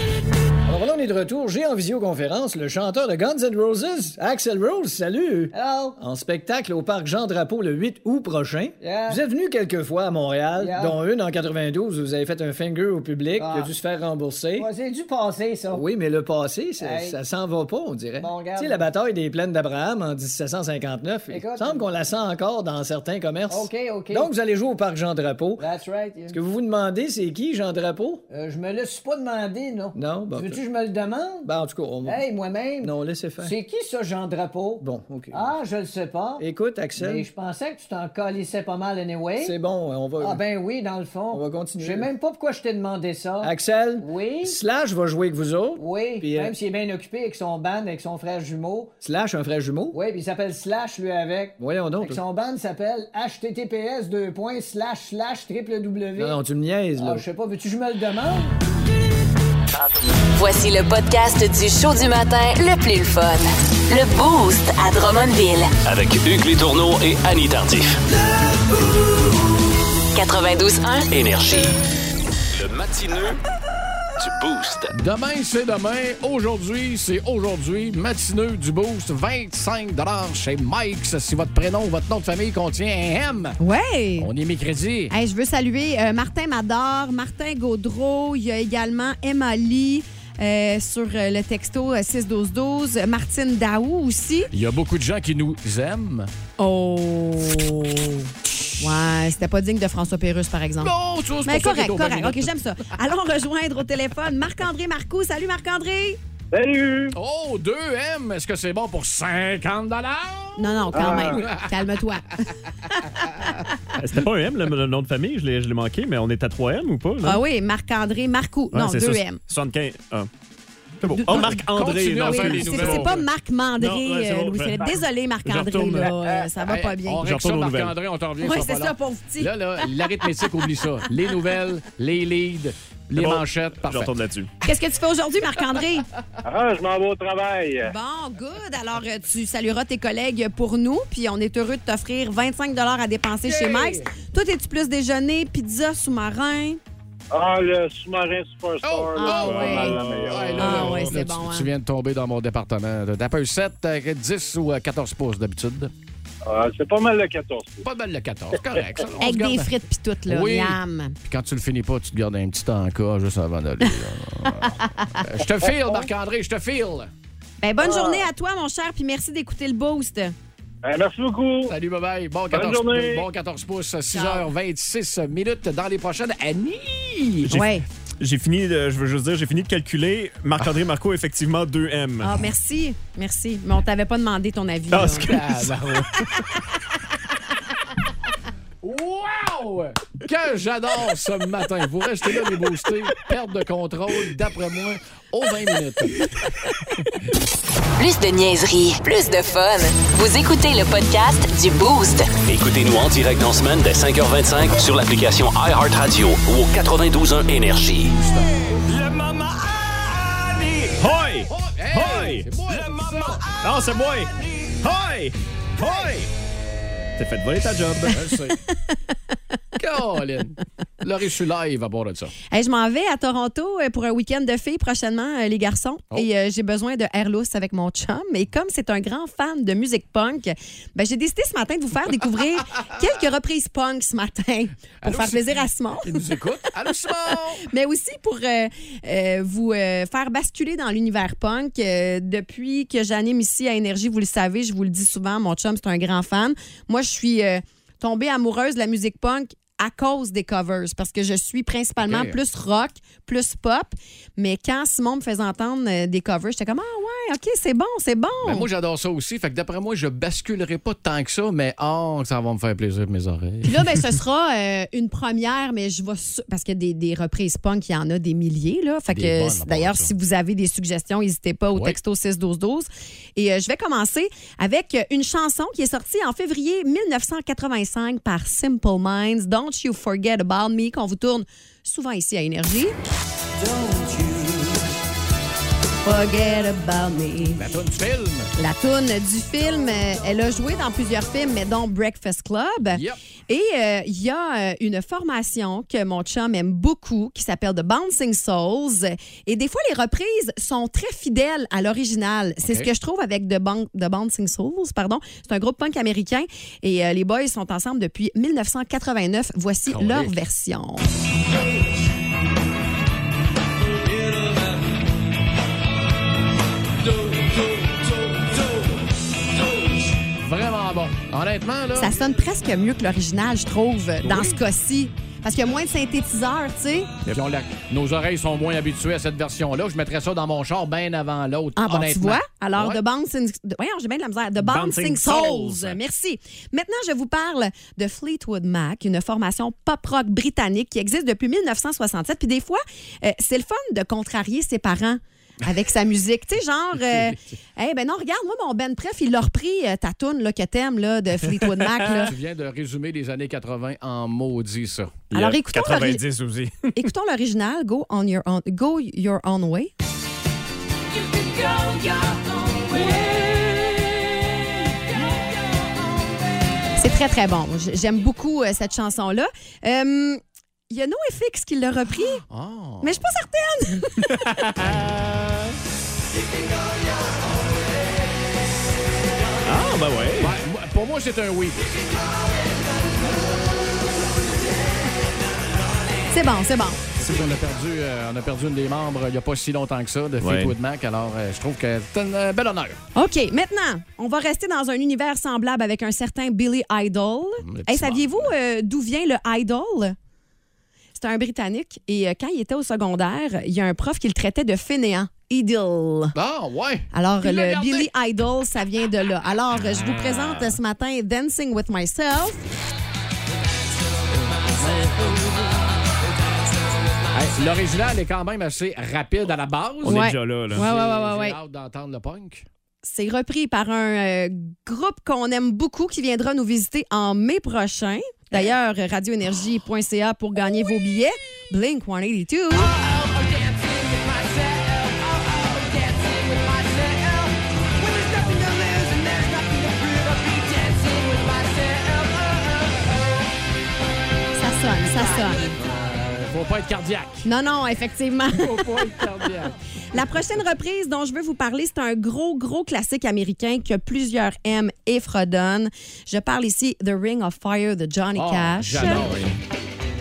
Alors là, on est de retour. J'ai en visioconférence le chanteur de Guns N' Roses, Axel Rose. Salut! Hello! En spectacle au Parc Jean-Drapeau le 8 août prochain. Vous êtes venu quelques fois à Montréal, dont une en 92 où vous avez fait un finger au public qui a dû se faire rembourser. Ah. C'est du passé, ça. Oui, mais le passé, ça, Hey. ça s'en va pas, on dirait. Bon, regarde. tu sais, la bataille des plaines d'Abraham en 1759, il Écoute. semble qu'on la sent encore dans certains commerces. OK, OK. Donc, vous allez jouer au Parc Jean-Drapeau. That's right. yeah. Ce que vous vous demandez, c'est qui, Jean-Drapeau? Euh, je me le suis pas demandé, non. Non, bon. Veux-tu que je me le demande? Ben, en tout cas, on... Hey, moi-même. non, laissez faire. C'est qui, ça, Jean Drapeau? Bon, OK. Ah, je le sais pas. Écoute, Axel, Mais je pensais que tu t'en calissais pas mal anyway. c'est bon, on va... Ah, ben oui, dans le fond. On va continuer. Je sais même pas pourquoi je t'ai demandé ça. Axel, Oui? Slash va jouer avec vous autres. Oui, Puis, euh, même s'il est bien occupé avec son band, avec son frère jumeau. Slash, un frère jumeau. Oui, puis il s'appelle Slash, lui, avec. Voyons Fait donc. que son band s'appelle https deux points slash slash triple w. Non, non, tu me niaises, là. Ah, je sais pas, veux-tu que je me le demande? Voici le podcast du show du matin le plus le fun. Le Boost à Drummondville. Avec Hugues Létourneau et Annie Tardif. 92.1. Énergie. Le matineux du Boost. Demain, c'est demain. Aujourd'hui, c'est aujourd'hui. Matineux du Boost, 25 chez Mike's. Si votre prénom ou votre nom de famille contient un M, Ouais. on est mercredi. Hey, je veux saluer euh, Martin Mador, Martin Gaudreau, il y a également Emma Lee euh, sur euh, le texto euh, 61212, euh, Martine Daou aussi. Il y a beaucoup de gens qui nous aiment. Oh! Ouais, c'était pas digne de François Pérus, par exemple. Non, tu vois, c'est Mais pour ça correct, qu'il est au correct. cabinet. OK, j'aime ça. Allons rejoindre au téléphone Marc-André Marcoux. Salut Marc-André! Oh, 2M, est-ce que c'est bon pour 50 dollars? Non, non, Ah. quand même. Calme-toi. C'était pas un M, le, le nom de famille, je l'ai je l'ai manqué, mais on est à 3M ou pas? là? Ah oui, Marc-André Marcoux. non, c'est ça, 2M. 75. ah. C'est beau. Oh, Marc-André. Continue à non, on Oui, faire c'est- les c'est- nouvelles. c'est pas Marc Mandré, Non, ouais, c'est bon, euh, Louis je- Philippe. Désolé, Marc-André, retourne. là, euh, ça va pas bien. Eh, On Je règle ça, retourne aux Marc-André, on t'en revient. Oui, ça, c'est pas ça, long. pauvre petit. Là, là, l'arithmétique, oublie ça. Les nouvelles, les leads, les bon, manchettes, Je parfait. retourne là-dessus. Qu'est-ce que tu fais aujourd'hui, Marc-André? Ah, je m'en vais au travail. Bon, good. Alors, euh, tu salueras tes collègues pour nous, puis on est heureux de t'offrir 25 à dépenser chez Max. Toi, es-tu plus déjeuner, pizza, sous-marin? Ah, le sous-marin superstar, Oh! là, Ah c'est pas ouais. mal la Ouais, meilleure. là, Ah là, ouais, là, c'est tu- bon, Tu, hein. viens de tomber dans mon département. T'as un 7, euh, 10 ou euh, 14 pouces d'habitude. Ah, c'est pas mal le 14. Pas mal le 14, correct. ça, on se Avec garde. des frites, puis tout, là. Oui. Miam. Puis quand tu le finis pas, tu te gardes un petit temps encore juste avant d'aller. là. Euh, Je te file, Marc-André, je te file. Ben, Ah. bonne journée à toi, mon cher, puis merci d'écouter le boost. Ah, merci beaucoup. Salut, bye bye. Bon Bonne 14, journée. bon 14 pouces, Ciao. 6h26 minutes dans les prochaines. Annie! J'ai- Ouais. J'ai fini, de- je veux juste dire, j'ai fini de calculer. Marc-André Marco, effectivement, 2M. Ah, merci. Merci. Mais on t'avait pas demandé ton avis. là. Ah, excuse. Ah, ben ouais. Wow! Que j'adore ce matin. Vous restez là, les boostés. Perte de contrôle, d'après moi, aux 20 minutes. Plus de niaiserie, plus de fun. Vous écoutez le podcast du Boost. Écoutez-nous en direct dans la semaine dès 5h25 sur l'application iHeartRadio ou au 92.1 Énergie. Hoi! Oh, hey, Hey! c'est moi, c'est ça. Non, c'est moi! Hoi! Hoi! T'as fait voler ta job. Je le sais. Colin. Laurie, je suis live à bord de ça. Hey, je m'en vais à Toronto euh, pour un week-end de filles prochainement, euh, les garçons. Oh. Et euh, j'ai besoin de Airlus avec mon chum. Et comme c'est un grand fan de musique punk, ben, j'ai décidé ce matin de vous faire découvrir quelques reprises punk ce matin pour Allô, faire c'est- plaisir à Simon, Il nous écoute. Allô, Simon! mais aussi pour euh, euh, vous euh, faire basculer dans l'univers punk. Euh, depuis que j'anime ici à Énergie, vous le savez, je vous le dis souvent, mon chum, c'est un grand fan. Moi, je suis euh, tombée amoureuse de la musique punk à cause des covers, parce que je suis principalement Ok. plus rock, plus pop. Mais quand Simon me faisait entendre euh, des covers, j'étais comme Ah ouais, OK, c'est bon, c'est bon. Ben, moi, j'adore ça aussi. Fait que d'après moi, je basculerai pas tant que ça, mais oh, ça va me faire plaisir mes oreilles. Puis là, ben, ce sera euh, une première, mais je vais. su- Parce que des, des reprises punk, il y en a des milliers, là. Fait Des que bonnes, c'est- à part d'ailleurs, ça. si vous avez des suggestions, n'hésitez pas au Ouais. texto 61212. Et euh, je vais commencer avec euh, une chanson qui est sortie en février 1985 par Simple Minds, Don't You Forget About Me, qu'on vous tourne souvent ici à Énergie. Forget about me. La toune du film. La toune du film, euh, elle a joué dans plusieurs films, mais dont Breakfast Club. Yep. Et euh, il y a euh, une formation que mon chum aime beaucoup qui s'appelle The Bouncing Souls. Et des fois, les reprises sont très fidèles à l'original. C'est Ok. ce que je trouve avec The, Boun- The Bouncing Souls. pardon. C'est un groupe punk américain et euh, les boys sont ensemble depuis 1989. Voici Colique. leur version. Vraiment bon. Honnêtement, là. Ça sonne presque mieux que l'original, je trouve, dans ce cas-ci. Parce qu'il y a moins de synthétiseurs, tu sais. Puis on la- Nos oreilles sont moins habituées à cette version-là. Je mettrais ça dans mon char bien avant l'autre. Ah bon, tu honnêtement. vois? Alors, Ouais. The Bouncing... de- Voyons, j'ai bien de la misère. The Bouncing, Bouncing Souls. Souls. Merci. Maintenant, je vous parle de Fleetwood Mac, une formation pop-rock britannique qui existe depuis 1967. Puis des fois, euh, c'est le fun de contrarier ses parents avec sa musique. Tu sais, genre... euh, hey, ben non, regarde, moi, mon Ben Pref, il l'a repris, euh, ta toune là, que t'aimes là, de Fleetwood Mac. Là. Tu viens de résumer les années 80 en maudit, ça. Alors, Il y a écoutons l'ori- 90 aussi. Écoutons l'original, Go on your own, Go Your Own Way. C'est très, très bon. J- J'aime beaucoup euh, cette chanson-là. Euh, Il y a NoFX qui l'a repris, Oh. mais je suis pas certaine. Ah, ben ouais. Ouais, moi- pour moi, c'est un oui. C'est bon, c'est bon. Tu sais qu'on a perdu, euh, on a perdu une des membres euh, il n'y a pas si longtemps que ça de Ouais. Fleetwood Mac. Alors, euh, je trouve que c'est un euh, bel honneur. OK, maintenant, on va rester dans un univers semblable avec un certain Billy Idol. Mm, le petit Hey, saviez-vous euh, d'où vient le Idol? C'est un Britannique et euh, quand il était au secondaire, il y a un prof qui le traitait de fainéant. Idol. Ah, ouais. Alors, Il l'a le gardé. Billy Idol, ça vient de là. Alors, je Ah. vous présente euh, ce matin Dancing with Myself. Hey, L'original est quand même assez rapide à la base. On Ouais. est déjà là. là. Ouais, ouais, ouais, ouais, J'ai ouais. hâte d'entendre le punk. C'est repris par un euh, groupe qu'on aime beaucoup qui viendra nous visiter en mai prochain. D'ailleurs, radioénergie.ca pour gagner vos billets. Blink 182. Ça sonne, ça sonne. Euh, Faut pas être cardiaque. Non, non, effectivement. Faut pas être cardiaque. La prochaine reprise dont je veux vous parler, c'est un gros, gros classique américain que plusieurs aiment et fredonnent. Je parle ici The Ring of Fire de Johnny Oh, Cash. J'adore.